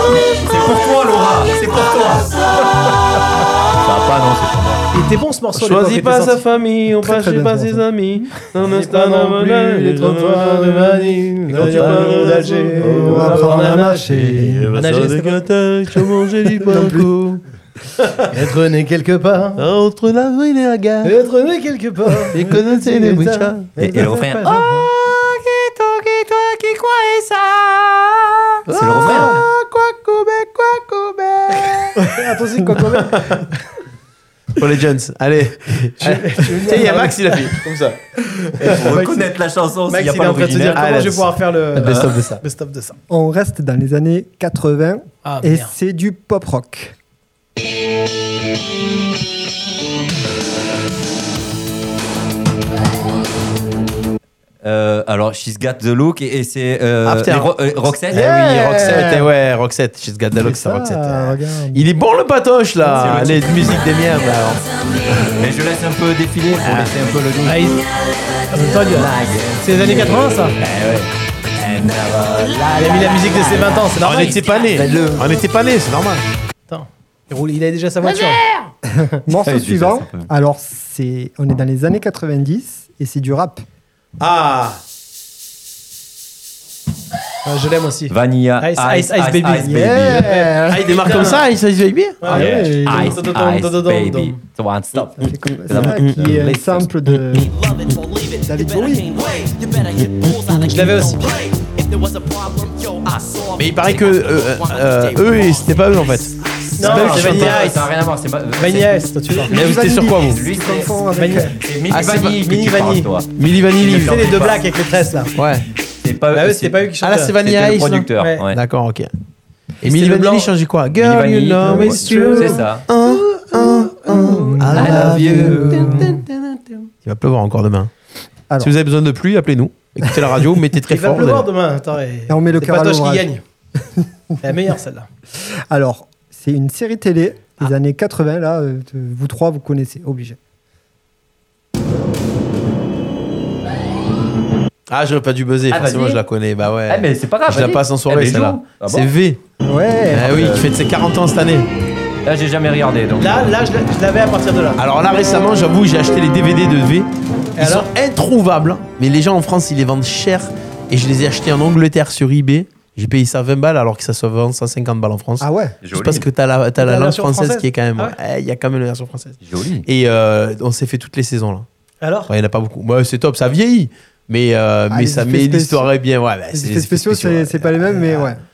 C'est pour toi, Laura. C'est pour toi. ça va pas, non, c'est pour moi. Il était bon ce morceau. à l'époque, il Choisis était pas sa sorti. famille, on Très, passe très bien, pas ce ses morceau. amis. Dans N'est pas non plus les trottoirs de Manille, les trottoirs d'Alger, on va apprendre à marcher. À nager, c'est pas- Non plus. Être né quelque part. Ah, Entre la rue et la gare. Être né quelque part. Et connaître les bruitages. Et, et le refrain. Ah, Oh, C'est le refrain. hein. Attention, quoi, quand même. Pour les Jones, allez. Tu sais, il y a Max, il a fait comme ça. Pour Ah, reconnaître la chanson, s'il Max, n'y a il est pas en train de se dire l'original. comment je vais pouvoir faire le Best-of de ça. best-of de ça. On reste dans les années 80 Ah, et merde. c'est du pop rock. Euh, alors, She's Got the Look et, et c'est euh, After. les Ro- euh, Roxette. Eh oui, Roxette, eh ouais, Roxette. She's got the look, ça, Roxette. Ah, Il est bon le patoche là, les musiques des miens. Mais je laisse un peu défiler pour laisser un peu le Ah, il- doute. En même temps, il y a- C'est les années 80, ça Il a mis la musique de ses 20 ans, c'est On normal. n'était pas nés. On n'était pas nés, c'est normal. Il roule- il a déjà sa voiture. Morceau Oui, déjà, suivant. ça peut. Alors, c'est on est dans les années 90 et c'est du rap. Ah Ah, Je l'aime aussi. Vanilla. Ice, Ice, Ice Baby. Eh Eh, Yeah. Ah, il démarre comme ça, il s'agit bien. Ah ouais. eh, Ice, Ice, Ice Baby. It's One stop. C'est ça qui est un sample de David Bowie. Je l'avais aussi. Mais il paraît que euh, euh, eux, ils- c'était pas eux en fait. Non, pas eux qui c'est chantaient. Vanilla Ice. Ça n'a rien à voir. c'est pas- Vanilla Ice, toi, tu vois. Mais vous étiez sur quoi vous Lui, c'est Vanilla. c'est Milli Ah, c'est pas- Vanilli. que Mini tu parles, Vanilli. toi. Milli Vanilli. C'est les deux blacks avec les tresses là. Ah Ouais. C'est pas Bah eux. ouais, c'était pas eux qui Ah chantaient. là, c'est Vanilla C'était le Ice. non producteur, Ouais. ouais. D'accord, ok. Et Et Milli c'était le Vanilli blanc. changeait quoi Milli Girl, you Vanilli, know ouais. it's true. C'est ça. Oh, oh, oh, I love you. you. Il va pleuvoir encore demain. Alors. Si vous avez besoin de pluie, appelez-nous. Écoutez la radio, mettez très Il va fort. pleuvoir vous allez- demain. Attends, et- Et on met le c'est cœur à Patoche qui l'ouvrage. gagne. La meilleure, celle-là. Alors, c'est une série télé des années 80, là, euh, de- vous trois, vous connaissez, obligé. Ah, j'aurais pas dû buzzer. Ah, forcément, vas-y. je la connais. Bah ouais. Eh, Ah, mais c'est pas grave, Je la vas-y. passe en Ah, soirée, mais celle-là. joue. Ah bon c'est V. Ouais. Ah oui, qui fête ses 40 ans cette année. Là, j'ai jamais regardé. Donc. Là, là, je l'a- je l'avais à partir de là. Alors là, récemment, j'avoue, j'ai acheté les DVD de V. Ils alors sont introuvables, mais les gens en France, ils les vendent cher. Et je les ai achetés en Angleterre sur eBay. J'ai payé ça 20 balles alors que ça se vend 150 balles en France. Ah ouais Juste parce que t'as la, t'as la, La langue version française, française qui est quand même. Ah ouais, Il y a quand même la version française. Joli. Et euh, on s'est fait toutes les saisons là. Alors Ouais, Il n'y en a pas beaucoup. Ouais, c'est top, ça vieillit. Mais, euh, Ah, mais, les ça, effets mais spéciaux. l'histoire est bien. Ouais, bah, Les c'est effets spéciaux, c'est c'est pas les mêmes, mais ouais.